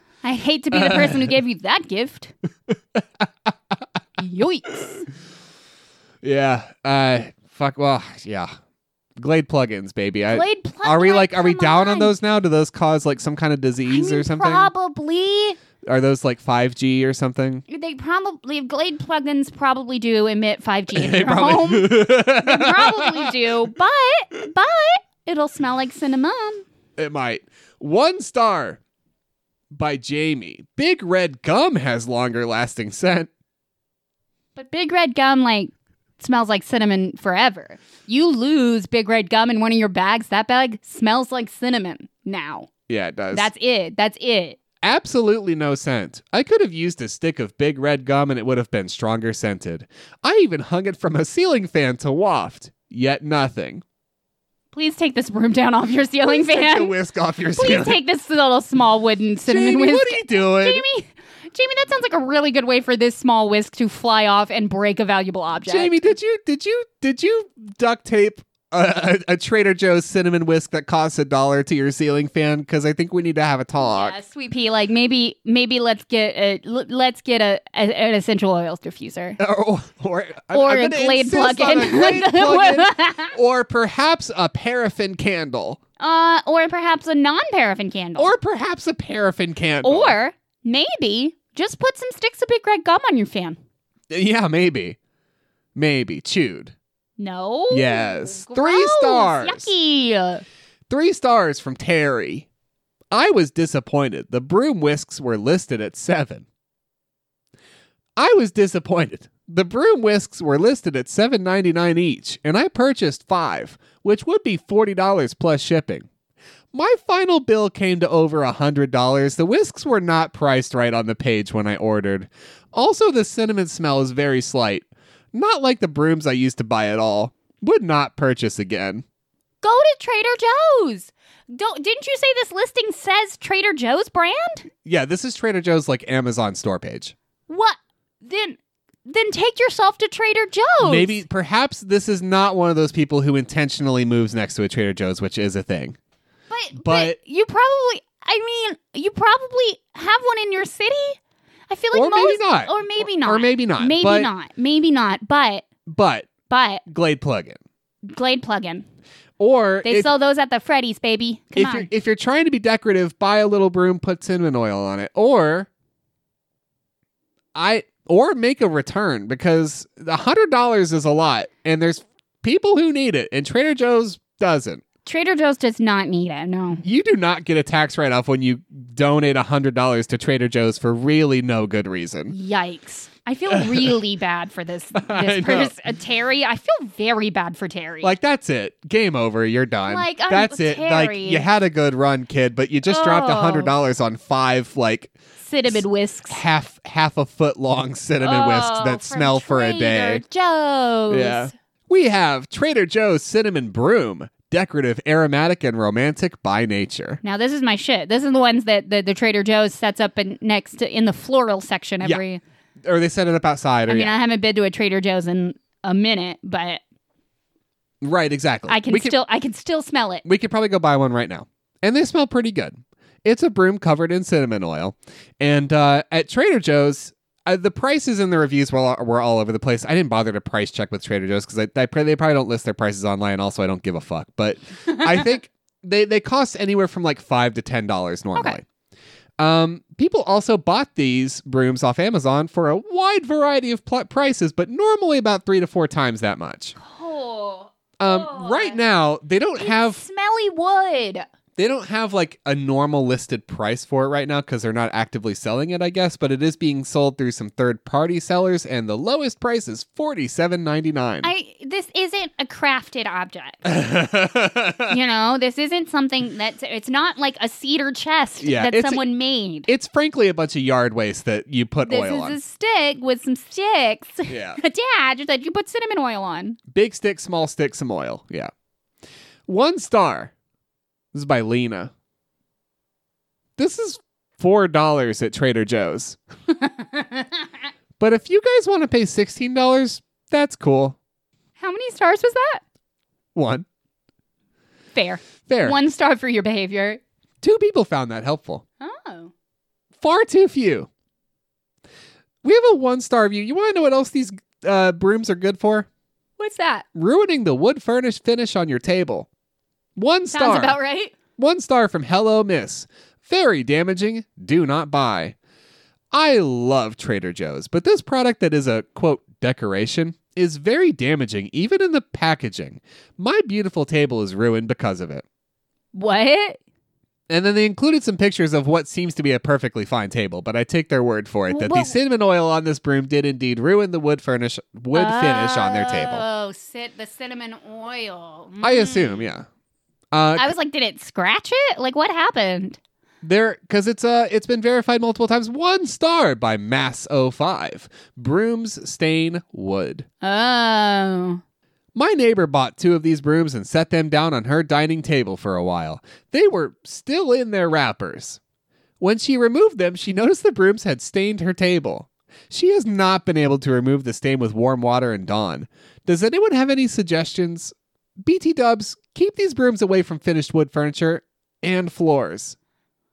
I hate to be the person who gave you that gift. Yikes. Yeah. Uh fuck well, yeah. Glade plugins, baby. I, Blade plug Uh, are we light, like are we come down on. those now? Do those cause like some kind of I disease mean, or something? Probably. are those like 5G or something? They probably Glade plugins probably do emit 5G in They your home. They probably do, but but it'll smell like cinnamon. It might. One star by Jamie. Big red gum has longer lasting scent. But big red gum like smells like cinnamon forever. You lose big red gum in one of your bags, that bag smells like cinnamon now. Yeah, it does. That's it. That's it. absolutely no scent. I could have used a stick of big red gum and it would have been stronger scented. I even hung it from a ceiling fan to waft. Yet nothing. Please take this broom down off your ceiling Please Take the fan. whisk off your Please ceiling. take this little small wooden cinnamon Jamie, whisk. what are you doing? Jamie, Jamie, that sounds like a really good way for this small whisk to fly off and break a valuable object. Jamie, did you did you did you duct tape a, a, a Trader Joe's cinnamon whisk that costs a dollar to your ceiling fan? Because I think we need to have a talk. Yeah, sweet pea. Like maybe, maybe let's get a l- let's get a, a an essential oils diffuser or or, Uh, I'm- or I'm a gonna Glade insist on plug-in, a Glade plug-in, or perhaps a paraffin candle, uh, or perhaps a non-paraffin candle, or perhaps a paraffin candle, Oh. or maybe just put some sticks of big red gum on your fan. yeah, maybe, maybe chewed. No. Yes. Three Gross. stars. Yucky. Three stars from Terry. I was disappointed. The broom whisks were listed at seven. I was disappointed. The broom whisks were listed at seven ninety nine each, and I purchased five, which would be forty dollars plus shipping. My final bill came to over a hundred dollars. The whisks were not priced right on the page when I ordered. Also, the cinnamon smell is very slight, not like the brooms I used to buy at all. Would not purchase again. Go to Trader Joe's. Don't didn't you say this listing says Trader Joe's brand? Yeah, this is Trader Joe's like Amazon store page. What? Then then take yourself to Trader Joe's. Maybe, perhaps this is not one of those people who intentionally moves next to a Trader Joe's, which is a thing. But, but But- you probably I mean, you probably have one in your city. I feel like Or maybe most not. or maybe not. Or maybe not. Maybe but, not. Maybe not. But But but Glade plug-in. Glade plug-in. Or They if, sell those at the Freddy's, baby. Come if on. you're if you're trying to be decorative, buy a little broom, put cinnamon oil on it. Or I or make a return because a hundred dollars is a lot, and there's people who need it, and Trader Joe's doesn't. Trader Joe's does not need it. No. You do not get a tax write off when you donate $100 to Trader Joe's for really no good reason. Yikes. I feel really bad for this I this know. person. Uh, Terry, I feel very bad for Terry. Like, that's it. Game over. You're done. Like, I'm that's it. Like, Terry. you had a good run, kid, but you just dropped Oh. $100 on five, like, cinnamon whisks. half half a foot long cinnamon whisks Oh, that from smell for a day. Trader Joe's. Yeah. We have Trader Joe's Cinnamon Broom, decorative, aromatic, and romantic by nature. Now this is my shit. This is the ones that the, the Trader Joe's sets up in, next to, in the floral section Yeah. every. Or they set it up outside. Or I mean, yeah. I haven't been to a Trader Joe's in a minute, but right, exactly. I can We still I can still smell it. We could probably go buy one right now. And they smell pretty good. It's a broom covered in cinnamon oil. And uh, at Trader Joe's, uh, the prices in the reviews were all, were all over the place. I didn't bother to price check with Trader Joe's because I, I pray they probably don't list their prices online. Also, I don't give a fuck. But I think they, they cost anywhere from like five to ten dollars normally. Okay. Um, people also bought these brooms off Amazon for a wide variety of pl- prices, but normally about three to four times that much. Oh, Um, Oh. Right now, they don't have smelly wood. they don't have like a normal listed price for it right now because they're not actively selling it, I guess, but it is being sold through some third party sellers, and the lowest price is forty seven ninety nine. I this isn't a crafted object. you know, this isn't something that's it's not like a cedar chest Yeah, that it's a- someone made. it's frankly a bunch of yard waste that you put This oil is on. a stick with some sticks Yeah. attached that you put cinnamon oil on. Big stick, small stick, some oil. Yeah. One star This is by Lena. This is $4 at Trader Joe's. But if you guys want to pay $16, that's cool. How many stars was that? One. Fair. Fair. One star for your behavior. Two people found that helpful. Oh. Far too few. We have a one star view. You want to know what else these uh, brooms are good for? What's that? Ruining the wood furnished finish on your table. One star. Sounds about right. One star from Hello Miss. Very damaging. Do not buy. I love Trader Joe's, but this product that is a quote decoration is very damaging, even in the packaging. My beautiful table is ruined because of it. What? And then they included some pictures of what seems to be a perfectly fine table, but I take their word for it that the Well- cinnamon oil on this broom did indeed ruin the wood furnish wood finish on their table. Oh, sit the cinnamon oil. I Mm. assume, yeah. Uh, I was like, did it scratch it? Like, what happened? There, because it's uh, it's been verified multiple times. One star by Mass05. Brooms stain wood. Oh. My neighbor bought two of these brooms and set them down on her dining table for a while. They were still in their wrappers. When she removed them, she noticed the brooms had stained her table. She has not been able to remove the stain with warm water and Dawn. Does anyone have any suggestions? BT dubs, keep these brooms away from finished wood furniture and floors.